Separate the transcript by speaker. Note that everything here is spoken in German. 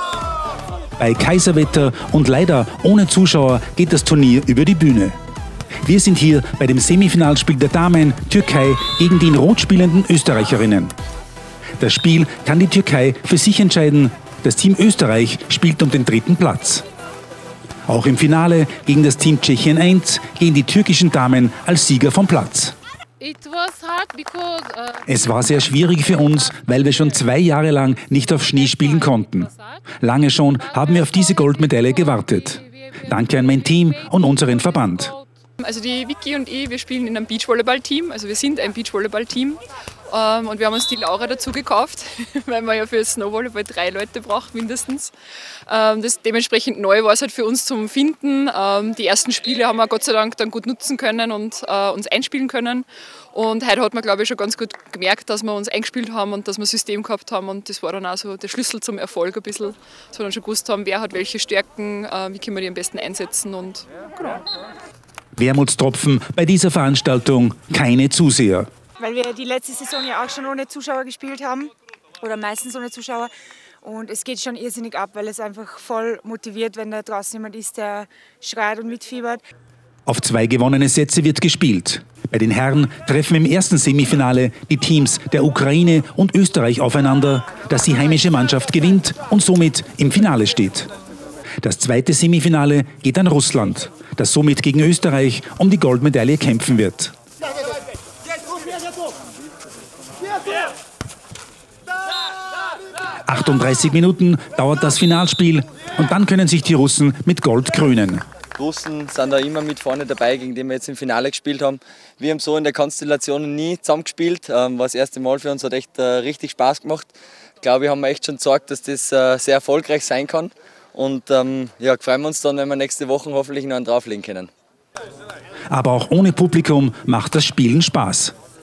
Speaker 1: Bei Kaiserwetter und leider ohne Zuschauer geht das Turnier über die Bühne. Wir sind hier bei dem Semifinalspiel der Damen Türkei gegen die in Rot spielenden Österreicherinnen. Das Spiel kann die Türkei für sich entscheiden. Das Team Österreich spielt um den dritten Platz. Auch im Finale gegen das Team Tschechien 1 gehen die türkischen Damen als Sieger vom Platz. Es war sehr schwierig für uns, weil wir schon zwei Jahre lang nicht auf Schnee spielen konnten. Lange schon haben wir auf diese Goldmedaille gewartet. Danke an mein Team und unseren Verband.
Speaker 2: Also die Vicky und ich, wir spielen in einem Beachvolleyball-Team, also wir sind ein Beachvolleyball-Team. Ähm, und wir haben uns die Laura dazu gekauft, weil man ja für Snowvolleyball drei Leute braucht mindestens. Ähm, das dementsprechend neu war es halt für uns zum Finden. Ähm, die ersten Spiele haben wir Gott sei Dank dann gut nutzen können und äh, uns einspielen können. Und heute hat man, glaube ich, schon ganz gut gemerkt, dass wir uns eingespielt haben und dass wir ein System gehabt haben. Und das war dann auch so der Schlüssel zum Erfolg ein bisschen, dass wir dann schon gewusst haben, wer hat welche Stärken, äh, wie können wir die am besten einsetzen. Und genau.
Speaker 1: Wermutstropfen bei dieser Veranstaltung keine Zuseher
Speaker 3: weil wir die letzte Saison ja auch schon ohne Zuschauer gespielt haben oder meistens ohne Zuschauer. Und es geht schon irrsinnig ab, weil es einfach voll motiviert, wenn da draußen jemand ist, der schreit und mitfiebert.
Speaker 1: Auf zwei gewonnene Sätze wird gespielt. Bei den Herren treffen im ersten Semifinale die Teams der Ukraine und Österreich aufeinander, dass die heimische Mannschaft gewinnt und somit im Finale steht. Das zweite Semifinale geht an Russland, das somit gegen Österreich um die Goldmedaille kämpfen wird. 38 Minuten dauert das Finalspiel und dann können sich die Russen mit Gold krönen.
Speaker 4: Die Russen sind da immer mit vorne dabei, gegen die wir jetzt im Finale gespielt haben. Wir haben so in der Konstellation nie zusammengespielt. Ähm, war das erste Mal für uns, hat echt äh, richtig Spaß gemacht. Ich glaube, wir haben echt schon gezeigt, dass das äh, sehr erfolgreich sein kann. Und ähm, ja, freuen wir uns dann, wenn wir nächste Woche hoffentlich noch einen drauflegen können.
Speaker 1: Aber auch ohne Publikum macht das Spielen Spaß.